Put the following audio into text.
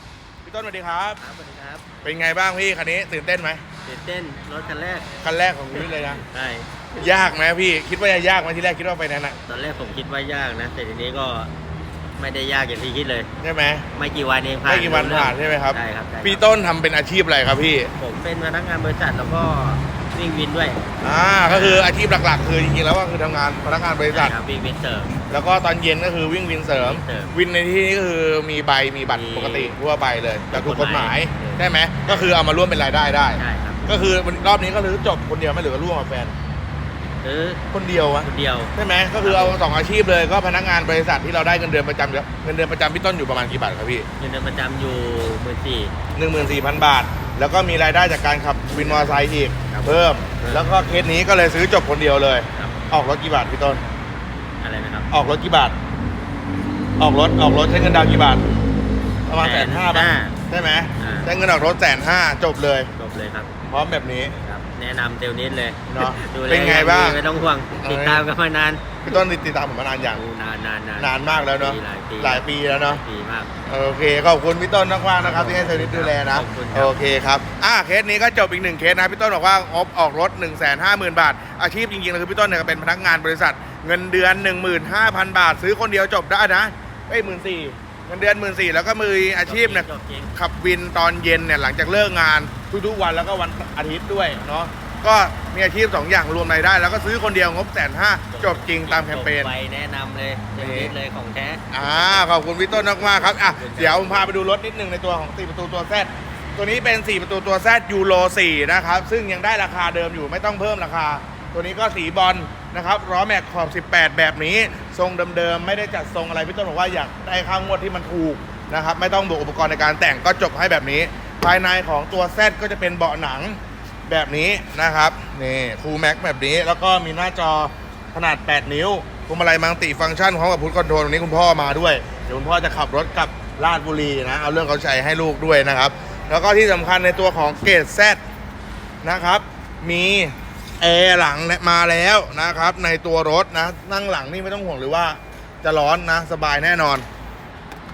พี่ต้นสวัสดีครับครับ สวัสดีครับ เป็นไงบ้างพี่คันนี้ตื่นเต้นไหมตื่นเต้นรถคันแรกคันแรกของชีวิตเลยนะใช่ยากไหมพี่คิดว่าจะยากไหมที่แรกคิดว่าไฟแนนซ์อะตอนแรกผมคิดว่ายากนะ แต่ทีนี้ก็ ไม่ได้ยากอย่างที่คิดเลย ใช่ไหมไม่กี่วันเองผ่านไม่กี่วันผ่านใช่ไหมครับ ใช่ครับใช่ครับ พี่ต้นทำเป็นอาชีพอะไรครับพี่ผมเป็นพนักงานบริษัทแล้วก็วิ่งวินด้วยอ่าก็คืออาชีพหลักๆ คือจริงๆแล้วก็คือทำงานพนักงานบริษัท ใช่ครับวิ่งวินเสริม แล้วก็ตอนเย็นก็คือวิ่งวินเสริมวิ่งเสริมวินในที่นี้ก็คือมีใบมีบัตรมีปกติทั่วไปเลยแต่ถูกกฎหมายเออใช่ไหมก็คือเอามาร่วมเป็นรายได้ได้ ใช่ครับก็ก็คือรอบนี้ก็คือจบคนเดียวไม่เหลือร่วมกับแฟน ซื้อคนเดียววะคนเดียวใช่ไหมก็คือเอาสองอาชีพเลยก็พนักงานบริษัทที่เราได้เงินเดือนประจำเดือนเงินเดือนประจำพี่ต้นอยู่ประมาณกี่บาทครับพี่เงินเดือนประจำอยู่หมื่นสี่หนึ่งหมื่นสี่พันบาท แล้วก็มีรายได้จากการขับวินมอเตอร์ไซค์อีกครับเพิ่มเพิ่ม แล้วก็เคสนี้ก็เลยซื้อจบคนเดียวเลย ครับออกรถกี่บาทพี่ต้น อะไรนะครับออกรถกี่บาท ออกรถออกรถใช้เงินดาวน์กี่บาท ประมาณแสนห้าบาทใช่ไหมอ่าใช้เงินออกรถแสนห้าจบเลยจบเลยครับ พร้อมแบบนี้ ครับ แนะนำเซลล์นิดเลยเนอะดูแลเป็นไงอย่ดีบ้างไม่ต้องห่วงเออติดตามกันมานานพี่ต้นติดตามผมมานานอย่างนานนานนานนานมากแล้วเนาะหลายปีหลายปีแล้วเนาะหลยปีมาก โอเคขอบคุณพี่ต้นมากๆนะครับที่ให้เซอร์วิสดูแลนะขอบคุณครับ โอเคครับอ่าเคสนี้ก็จบอีกหนึ่งเคสนะพี่ต้นบอกว่างบออกรถ 1 5 0 0 0 0 บาท อาชีพจริงๆแล้วคือพี่ต้นเนี่ยก็เป็นพนักงานบริษัท เงินเดือน 15,000 บาท ซื้อคนเดียวจบได้นะเอ้ยหมื่นสี่เงินเดือนหมื่นสี่แล้วก็มืออาชีพเนี่ย จบจริง ขับวินตอนเย็นเนี่ยหลังจากเลิกงานทุกๆวันแล้วก็วันอาทิตย์ด้วยเนาะก็มีอาชีพ 2 อย่างรวมรายได้ แล้วก็ซื้อคนเดียวงบแสนห้าจบจริงตามแคมเปญจบไปแนะนำเลยเซลล์นิดเลยของแท้ อ่าขอบคุณพี่ต้นมากๆครับอะขอบคุณครับเดี๋ยวผมพาไปดูรถนิดนึงในตัวของ4ประตูตัว Z ตัวนี้เป็น 4 ประตูตัว Z ยูโร4นะครับ ซึ่งยังได้ราคาเดิมอยู่ไม่ต้องเพิ่มราคา ตัวนี้ก็สีบอลนะครับล้อแม็กขอบ 18 แบบนี้ ทรงเดิมๆไม่ได้จัดทรงอะไรพี่ต้นบอกว่าอยากได้ข้างงวดที่มันถูกนะครับไม่ต้องบวกอุปกรณ์ในการแต่งก็จบให้แบบนี้ ภายในของตัว Z ก็จะเป็นเบาะหนังแบบนี้นะครับนี่คูแม็กแบบนี้แล้วก็มีหน้าจอขนาด 8 นิ้วพวงมาลัยมังติฟังก์ชันพร้อมกับพุทคอนโทรลตรงนี้คุณพ่อมาด้วย เดี๋ยวคุณพ่อจะขับรถกลับลาดบุรีนะเอาเรื่องเขาใจให้ลูกด้วยนะครับ แล้วก็ที่สำคัญในตัวของเกต Z นะครับ มีแอร์หลังมาแล้วนะครับ ในตัวรถนะนั่งหลังนี่ไม่ต้องห่วงเลยว่าจะร้อนนะ สบายแน่นอน